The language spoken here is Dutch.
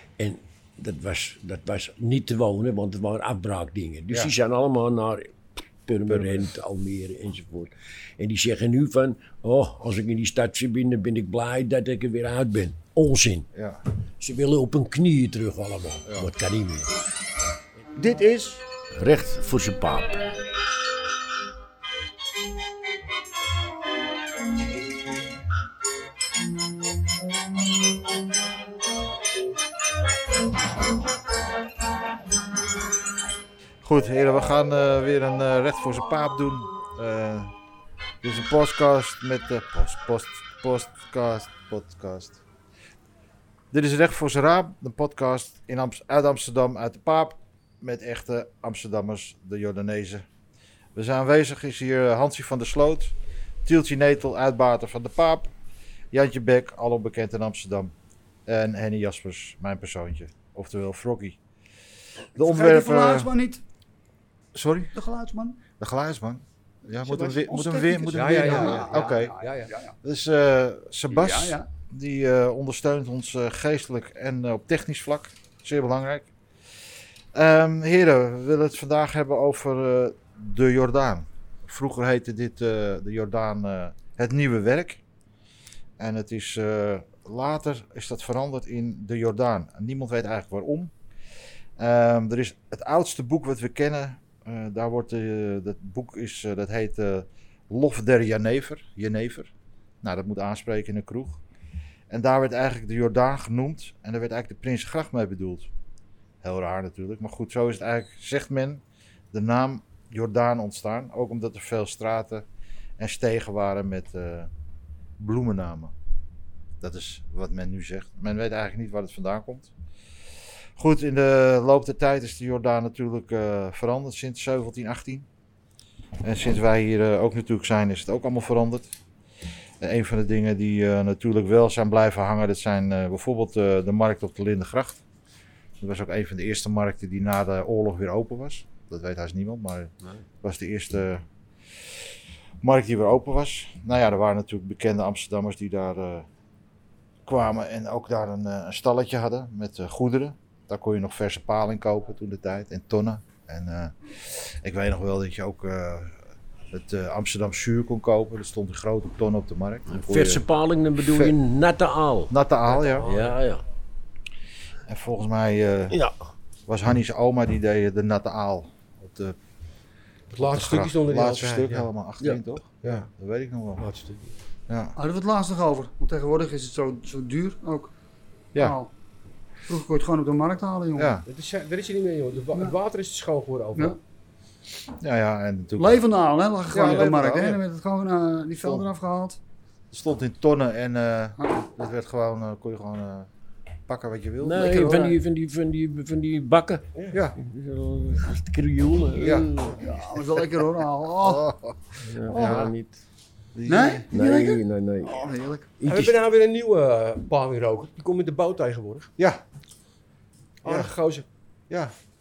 En dat was, dat was niet te wonen, want het waren afbraakdingen. Dus Ja. die zijn allemaal naar Purmerend, Almere enzovoort. En die zeggen nu van, oh, als ik in die stad zit ben, dan ben ik blij dat ik er weer uit ben. Onzin. Ja. Ze willen op hun knieën terug allemaal. Dat kan niet meer. Dit is Recht voor zijn paap. Goed, heren, we gaan eh, weer een eh, recht voor zijn paap doen. Eh, dit is een podcast met de post, post, podcast, podcast. Dit is recht voor zijn raap, een podcast in Amst- uit Amsterdam, uit de paap, met echte Amsterdammers, de Jordanezen. We zijn aanwezig is hier eh, Hansie van der Sloot, Tieltje Netel, uitbater van de paap, Jantje Bek, alom bekend in Amsterdam, en Henny Jaspers, mijn persoontje, oftewel Froggy. De Vergeet die ontwerpen... geluidsman niet. Sorry? De geluidsman. De geluidsman. Ja, moet hem Sebastian, weer. Moet ons hem weer, moet technicus. hem Ja, weer ja, ja. doen. ja, Oké. Ja, ja, ja. Dus eh Sebas, Ja, ja. die eh, ondersteunt ons eh, geestelijk en eh, op technisch vlak. Zeer belangrijk. Ehm, heren, we willen het vandaag hebben over eh, de Jordaan. Vroeger heette dit eh, de Jordaan eh, het nieuwe werk. En het is eh, later is dat veranderd in de Jordaan. En niemand weet eigenlijk waarom. Ehm, er is het oudste boek wat we kennen. eh, daar wordt eh, dat boek is eh, dat heet eh, Lof der Jenever. Jenever. Nou, dat moet aanspreken in een kroeg. En daar werd eigenlijk de Jordaan genoemd. En daar werd eigenlijk de Prins Gracht mee bedoeld. Heel raar natuurlijk. Maar goed, zo is het eigenlijk, zegt men, de naam Jordaan ontstaan. Ook omdat er veel straten en stegen waren met eh, bloemennamen. Dat is wat men nu zegt. Men weet eigenlijk niet waar het vandaan komt. Goed, in de loop der tijd is de Jordaan natuurlijk eh, veranderd sinds 1718. En sinds wij hier eh, ook natuurlijk zijn, is het ook allemaal veranderd. Eh, een van de dingen die eh, natuurlijk wel zijn blijven hangen, dat zijn eh, bijvoorbeeld eh, de markt op de Lindengracht. Dat was ook een van de eerste markten die na de oorlog weer open was. Dat weet haast niemand, maar het was de eerste markt die weer open was. Nou ja, er waren natuurlijk bekende Amsterdammers die daar eh, kwamen en ook daar een, eh, een stalletje hadden met eh, goederen. Daar kon je nog verse paling kopen toen de tijd en tonnen. En eh, ik weet nog wel dat je ook eh, het eh, Amsterdam zuur kon kopen. Dat stond een grote ton op de markt. Dan kon je- Verse paling, dan bedoel je Ver- natte aal. Natte aal, ja. Ja, ja. En volgens mij eh, Ja. was Hannie's oma die deed de natte aal. Op de Het laatste stukje gracht. stond er in laatste altijd, stuk ja. helemaal achterin, Ja. toch? Ja, Dat weet ik nog wel. laatste stukje. Ja. Hadden we het laatst nog over. Want tegenwoordig is het zo, zo duur ook. Ja. Nou, vroeger kon je het gewoon op de markt halen, jongen. Ja. Dat is, dat is er niet meer, joh. De wa- Het water is schoon geworden overal. Ja. ja, ja, en natuurlijk. Levende aal, hè? Lag gewoon op de levende markt, aal, hè? ja. Dan werd het gewoon eh, die velden eraf gehaald. Het stond in tonnen en eh, Ah. dat werd gewoon, eh, kon je gewoon eh, pakken wat je wilde. Nee, Lekker, van hoor. die, van, die, van, die, van die bakken. Ja. Krioelen. Ja. Ja, dat is wel lekker hoor, aal. Oh, Oh, Ja, niet. die- eh, nee? Niet lekker? Nee, nee, nee. Oh, heerlijk. En we hebben nou weer een nieuwe eh, palmwieroker. Die komt met de boot tegenwoordig. Ja, Aardige gozer. ja.